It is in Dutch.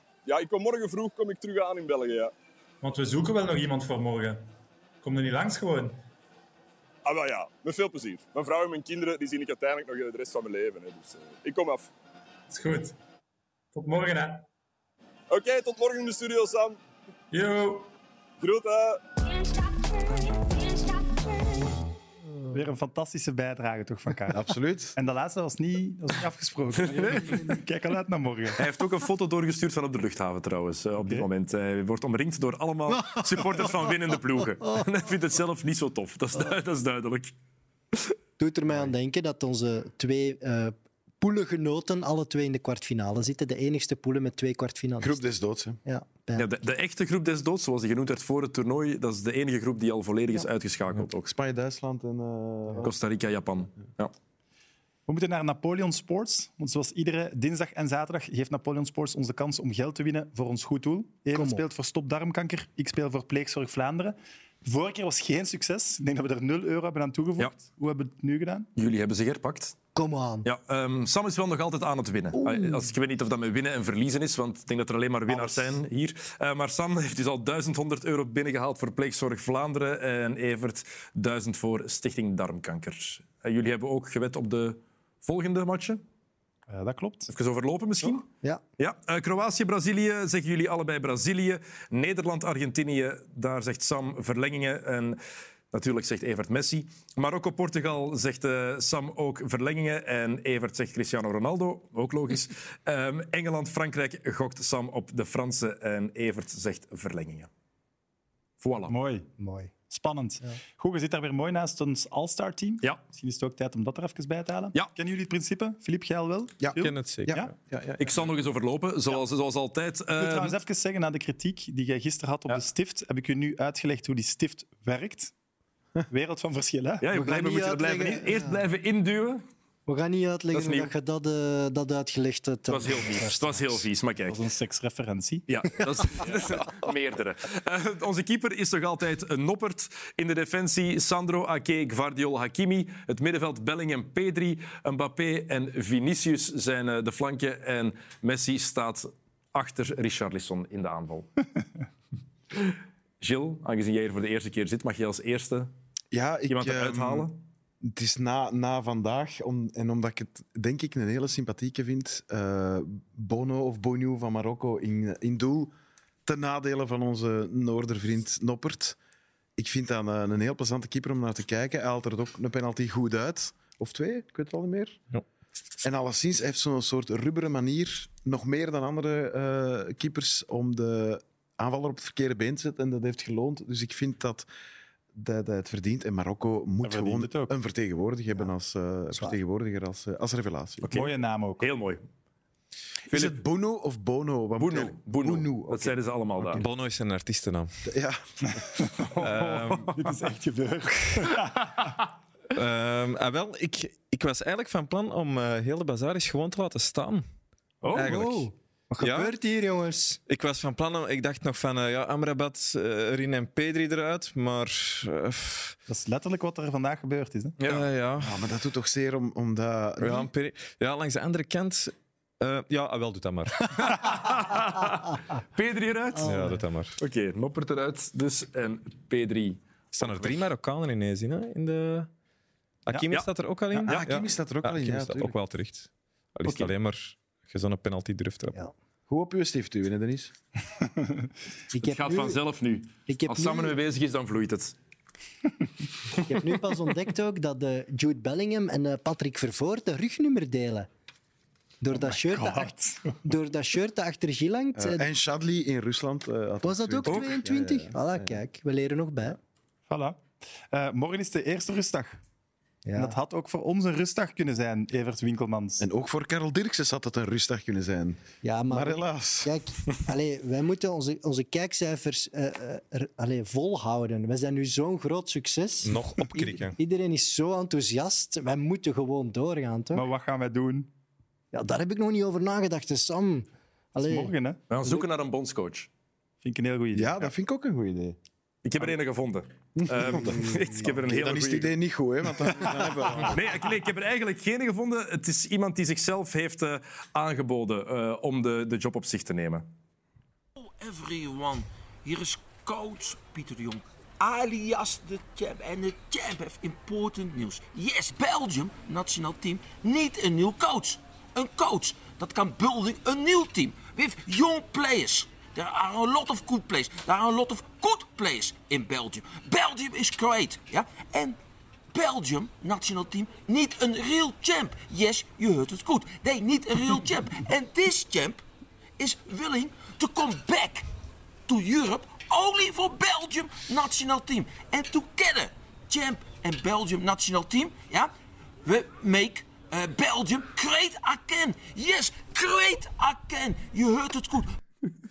Ja, ik kom morgen vroeg kom ik terug aan in België, ja. Want we zoeken wel nog iemand voor morgen. Kom er niet langs gewoon. Ah, wel ja, met veel plezier. Mijn vrouw en mijn kinderen, die zie ik uiteindelijk nog eh, de rest van mijn leven. Hè. Dus eh, ik kom af. Is goed. Tot morgen, hè. Oké, tot morgen in de studio, Sam. Yo. Groeten. Weer een fantastische bijdrage toch van Karel. Absoluut. En de laatste was niet, was niet afgesproken. Kijk al uit naar morgen. Hij heeft ook een foto doorgestuurd van op de luchthaven trouwens, eh, op dit moment. Hij wordt omringd door allemaal supporters van winnende ploegen. En hij vindt het zelf niet zo tof, dat Oh. is, du- dat is duidelijk. doet er mij aan denken dat onze twee eh poelengenoten alle twee in de kwartfinale zitten. De enigste poelen met twee kwartfinales. Groep des doods, hè. Ja, Ja, de, de echte groep des doods, zoals die genoemd werd voor het toernooi, dat is de enige groep die al volledig is uitgeschakeld. Ook Spanje, Duitsland en... eh, Costa Rica, Japan. Ja. We moeten naar Napoleon Sports. Want zoals iedere dinsdag en zaterdag geeft Napoleon Sports ons de kans om geld te winnen voor ons goed doel. Evan speelt voor Stop Darmkanker, ik speel voor Pleegzorg Vlaanderen. Vorige keer was geen succes. Ik denk dat we er 0 euro hebben aan toegevoegd. Hoe hebben we het nu gedaan? Jullie hebben ze herpakt. Kom aan. Ja, ehm, Sam is wel nog altijd aan het winnen. Ah, Als, ik weet niet of dat met winnen en verliezen is, want ik denk dat er alleen maar winnaars zijn hier. Eh, maar Sam heeft dus al 1100 euro binnengehaald voor Pleegzorg Vlaanderen en Evert 1000 voor Stichting Darmkanker. Eh, jullie hebben ook gewet op de volgende matchen? Eh, dat klopt. Even overlopen misschien? Ja. Ja, eh, Kroatië, Brazilië, zeggen jullie allebei Brazilië. Nederland, Argentinië, daar zegt Sam verlengingen. En natuurlijk zegt Evert Messi. Marokko, Portugal, zegt eh, Sam ook verlengingen. En Evert zegt Cristiano Ronaldo, ook logisch. Ehm, Engeland, Frankrijk, gokt Sam op de Fransen. En Evert zegt verlengingen. Voilà. Mooi. Mooi. Spannend. Goed, je zit daar weer mooi naast ons All-Star team. Ja. Misschien is het ook tijd om dat er even bij te halen. Kennen jullie het principe? Filip, jij al wel? Ja, Ik ken het zeker. Ja? Ik zal nog eens overlopen, zoals, zoals altijd. Ik wil Ehm, trouwens even zeggen, na de kritiek die jij gisteren had op de stift, heb ik u nu uitgelegd hoe die stift werkt. Wereld van verschillen. ja, je blijven, moet je er blijven in, eerst blijven induwen. We gaan niet Dat uitleggen is hoe nieuw. dat je dat, eh, dat uitgelegd hebt. Het was heel vies. Het was heel vies, maar kijk. Dat is een seksreferentie. Ja, dat is meerdere. Eh, onze keeper is toch altijd een noppert. In de defensie Sandro, Ake, Gvardiol, Hakimi. Het middenveld Bellingham, Pedri, Mbappé en Vinicius zijn eh, de flanken. En Messi staat achter Richarlison in de aanval. Gilles, aangezien jij hier voor de eerste keer zit, mag je als eerste Ja, ik, iemand ehm, eruit halen? Het is na, na vandaag, om, en omdat ik het denk ik een hele sympathieke vind, eh, Bono of Bonio van Marokko in, in doel, ten nadele van onze Noordervriend Noppert. Ik vind dat een, een heel plezante keeper om naar te kijken. Hij haalt er ook een penalty goed uit. Of twee, ik weet het al niet meer. En alleszins hij heeft zo'n soort rubberen manier, nog meer dan andere eh, keepers, om de aanvaller op het verkeerde been te zetten. En dat heeft geloond. Dus ik vind dat, dat hij het verdient. En Marokko moet gewoon een vertegenwoordiger hebben als, eh, vertegenwoordiger als, eh, als revelatie. Mooie naam ook. Heel mooi. Is het Bono of Bono? Wat moet hij- oké. Dat zeiden ze allemaal daar. Bono is een artiestennaam. Ja. dit is echt gebeurd. Ehm, ah, wel, ik, ik was eigenlijk van plan om eh heel de bazaar eens gewoon te laten staan. Oh, eigenlijk. wow. Wat gebeurt hier, jongens? Ik was van plan, om- ik dacht nog van eh, ja, Amrabat, eh, Erin en Pedri eruit, maar. eh, dat is letterlijk wat er vandaag gebeurd is. Hè? Ja, ja. Ah, maar dat doet toch zeer om, om dat... Ja, Pedri- ja, langs de andere kant. eh, ja, ah, wel, doet dat maar. Pedri eruit? Ja, doet dat maar. Oh. Oké, Noppert eruit dus en P3. Staan er drie Marokkanen ineens in, hè? In de... Hakimi Ja. staat er ook al in. Ah, Hakimi staat er ook al in, Hakimi ja, staat ook tuurlijk. wel terecht. Al is het Oké. alleen maar gezonde penalty durft trappen. Hoe op uw stift duwen, hè, Dennis? Ik het gaat vanzelf nu. ik heb Als Sam nu- ermee bezig is, dan vloeit het. Ik heb nu pas ontdekt ook dat de Jude Bellingham en eh, Patrick Vervoort de rugnummer delen. Door, dat, shirt dat, acht- door dat shirt dat achter Gilles hangt. Oh Eh, eh, en Shadley in Rusland. eh, had was dat ook 22? Ja, Voilà, kijk, we leren nog bij. Voilà. Eh, morgen is de eerste rustdag. En dat had ook voor ons een rustdag kunnen zijn, Evert Winkelmans. En ook voor Karel Dirksen had dat een rustdag kunnen zijn. Ja, maar, Maar helaas. Kijk, allee, wij moeten onze, onze kijkcijfers eh, eh, er- allee, volhouden. We zijn nu zo'n groot succes. Nog opkrikken. Iedereen is zo enthousiast. Wij moeten gewoon doorgaan, toch? Maar wat gaan wij doen? Ja, daar heb ik nog niet over nagedacht, hè, Sam. Dat is Allee. morgen, hè? We gaan zoeken naar een bondscoach. Vind ik een heel goed idee. Ja, dat vind ik ook een goed idee. Ik Ah. heb er een gevonden. Ehm, echt, ik heb er een Oké, hele dan is het goeie idee niet goed, hè? Want dan, dan hebben we al- Nee, ik, nee, ik heb er eigenlijk geen gevonden. Het is iemand die zichzelf heeft eh, aangeboden eh, om de, de job op zich te nemen. Oh, everyone. Hier is coach Pieter de Jong. Alias de champ. En de champ heeft important nieuws. Yes, Belgium, nationaal team, niet een nieuw coach. Een coach, dat kan building een nieuw team. With young players. There are a lot of good players. There are a lot of good players in Belgium. Belgium is great. Ja? En Belgium, nationaal team, niet een real champ. Yes, je hoort het goed. Nee, niet een real champ. En this champ is willing to come back to Europe only for Belgium national team. And together, champ and Belgium national team, ja, we make eh, Belgium great again. Yes, great again. Je hoort het goed.